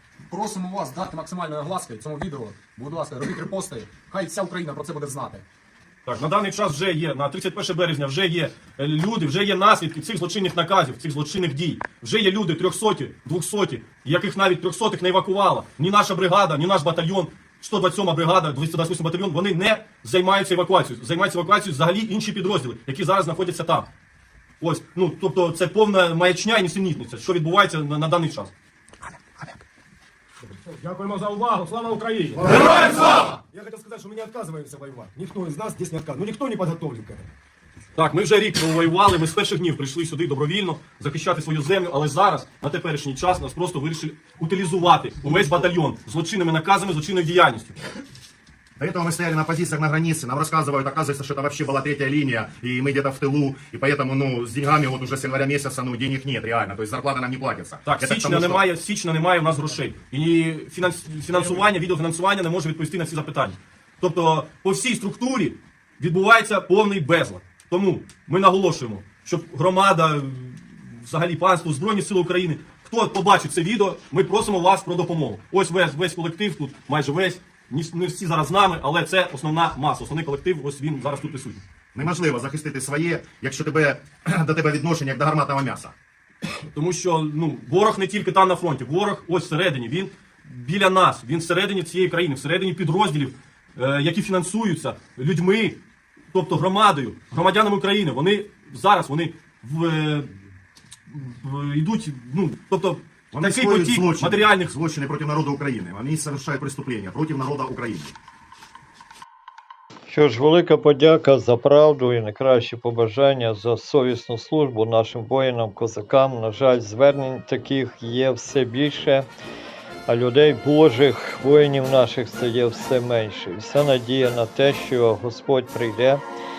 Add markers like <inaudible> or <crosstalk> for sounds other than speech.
Просимо вас дати максимальної огласки цьому відео. Будь ласка, робіть репости. Хай вся Україна про це буде знати. Так, на даний час вже є, на 31 березня вже є е, люди, вже є наслідки цих злочинних наказів, цих злочинних дій. Вже є люди 300, 200, яких навіть 300 не евакувала. Ні наша бригада, ні наш батальйон, 127 бригада, 228 батальйон, вони не займаються евакуацією. Займаються евакуацією взагалі інші підрозділи, які зараз знаходяться там. Ось, ну, тобто це повна маячня і несенітниця, що відбувається на, на даний час. Дякуємо за увагу. Слава Україні! Героям слава! Я хотів сказати, що ми не відказуємося воювати. Ніхто из нас здесь не отказывается. Ну ніхто не подготовлен к этому. Так, ми вже рік воювали, ми з перших днів прийшли сюди добровільно захищати свою землю, але зараз, на теперішній час, нас просто вирішили утилізувати увесь батальйон злочинними наказами, злочинною діяльністю. До этого мы стояли на позициях на границе, нам рассказывают, оказывается, что это вообще была третья линия, и мы где-то в тылу, и поэтому, ну, с деньгами вот уже с января месяца, ну, денег нет реально, то есть зарплата нам не платится. Так, Это к січня тому, що- немає, з немає в нас грошей. І фінанс, фінансування, відеофінансування не може відповісти на всі запитання. Тобто, по всій структурі відбувається повний безлад. Тому ми наголошуємо, щоб громада, взагалі панство, Збройні Сили України, хто побачить це відео, ми просимо вас про допомогу. Ось весь, весь колектив, тут майже весь не всі- зараз з нами, але це основна маса, основний колектив, ось він зараз тут присутній. Неможливо захистити своє, якщо тебе, <clears throat> до тебе відношення як до гарматного м'яса. Тому що ну, ворог не тільки там на фронті, ворог ось всередині, він біля нас, він всередині цієї країни, всередині підрозділів, е, які фінансуються людьми, тобто громадою, громадянами України. Вони зараз вони в, е, в, йдуть, ну, тобто Вони такий скоюють потік злочини, матеріальних злочини проти народу України. Вони совершають преступлення проти народу України. Що ж, велика подяка за правду і найкращі побажання за совісну службу нашим воїнам, козакам. На жаль, звернень таких є все більше, а людей Божих, воїнів наших стає все менше. І вся надія на те, що Господь прийде